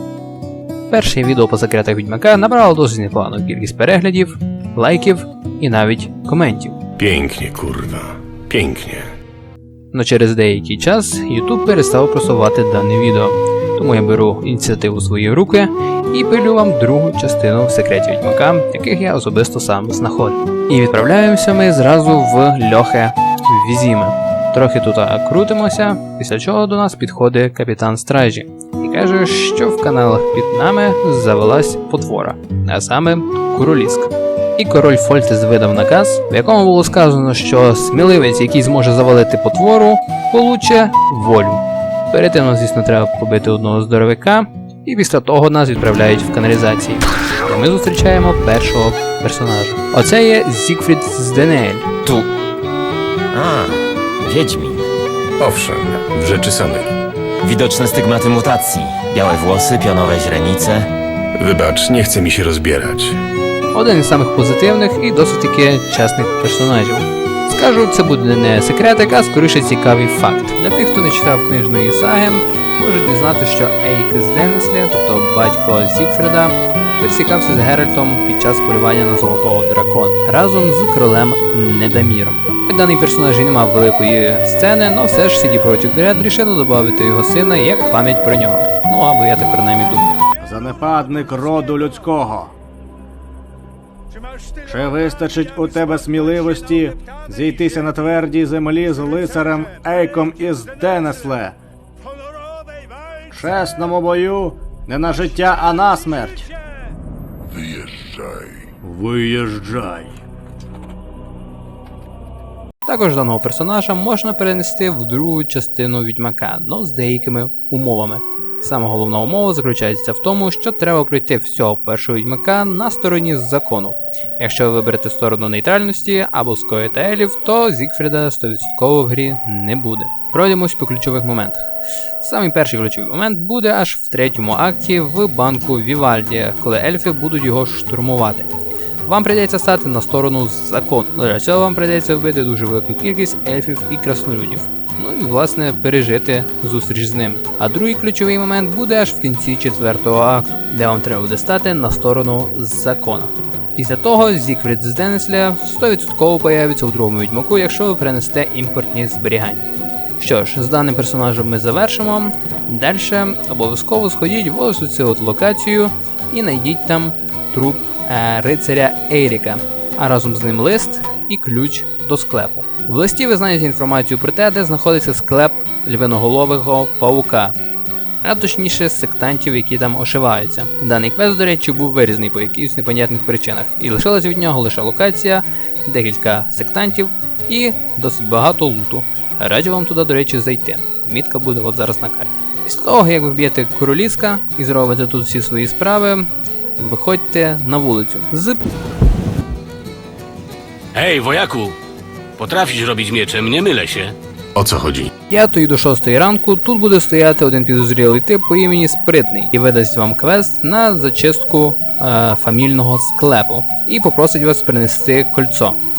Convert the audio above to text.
Перше відео по секретах Відьмака набрало досить непогану кількість переглядів, лайків і навіть коментів. Pięknie, kurwa. Pięknie. Но через деякий час YouTube перестав просувати дане відео. Тому я беру ініціативу в свої руки і пилю вам другу частину секретів Відьмака, яких я особисто сам знаходив. І відправляємося ми зразу в Льохе Візіме. Трохи тут крутимося, після чого до нас підходить капітан стражі і каже, що в каналах під нами завелась потвора, а саме Куроліска. І король Фольтес видав наказ, в якому було сказано, що сміливець, який зможе завалити потвору, получе волю. Перед тим, звісно, треба побити одного здоровяка, і після того нас відправляють в каналізації. І ми зустрічаємо першого персонажа. Оце є Зігфрід з Денеель. Tu. Wiedźmin. Owszem, w rzeczy samej. Widoczne stygmaty mutacji. Białe włosy, pionowe źrenice. Wybacz, nie chcę mi się rozbierać. Один із самих позитивних і досить таки чесних персонажів. Скажу, це буде не секретик, а скоріше цікавий факт. Для тих, хто не читав книжної саги, можуть дізнати, що Ейкес Денеслі, тобто батько Зігфріда, пересікався з Геральтом під час полювання на золотого дракона разом з королем Недаміром. Даний персонаж і не мав великої сцени, але все ж CD Projekt Red рішили додати його сина як пам'ять про нього. Ну або я так принаймні думаю. Занепадник роду людського. Чи вистачить у тебе сміливості зійтися на твердій землі з лицарем Ейком із Денесле? Чесному бою не на життя, а на смерть. Виїжджай. Також даного персонажа можна перенести в другу частину відьмака, але з деякими умовами. Саме головна умова заключається в тому, що треба пройти всього першого відьмака на стороні закону. Якщо ви виберете сторону нейтральності або скоїте елів, то Зігфріда 100% в грі не буде. Пройдемось по ключових моментах. Самий перший ключовий момент буде аж в третьому акті в банку Вівальді, коли ельфи будуть його штурмувати. Вам прийдеться стати на сторону закону. Для цього вам прийдеться вбити дуже велику кількість ельфів і краснолюдів. Ну і власне пережити зустріч з ним. А другий ключовий момент буде аж в кінці четвертого акту, де вам треба буде стати на сторону закону. Після того Зігфрід з Денесля 100% появиться у другому відьмаку, якщо ви принесете імпортні зберігання. Що ж, з даним персонажем ми завершимо. Далі обов'язково сходіть в ось цю от локацію і знайдіть там труп рицаря Ейріка, а разом з ним лист і ключ до склепу. В листі ви знайдете інформацію про те, де знаходиться склеп львиноголового паука, а точніше сектантів, які там ошиваються. Даний квест, до речі, був вирізаний по якихось непонятних причинах, і лишилась від нього лише локація, декілька сектантів і досить багато луту. Раджу вам туди, до речі, зайти. Мітка буде от зараз на карті. Після того, як ви вб'єте короліска і зробите тут всі свої справи, виходьте на вулицю з Hej, wojaku! Potrafisz robić mieczem, nie mylę się. O co chodzi? 5 до 6 ранку тут буде стояти один підозрілий тип по імені Спритний і видасть вам квест на зачистку е, фамільного склепу і попросить вас принести кольцо.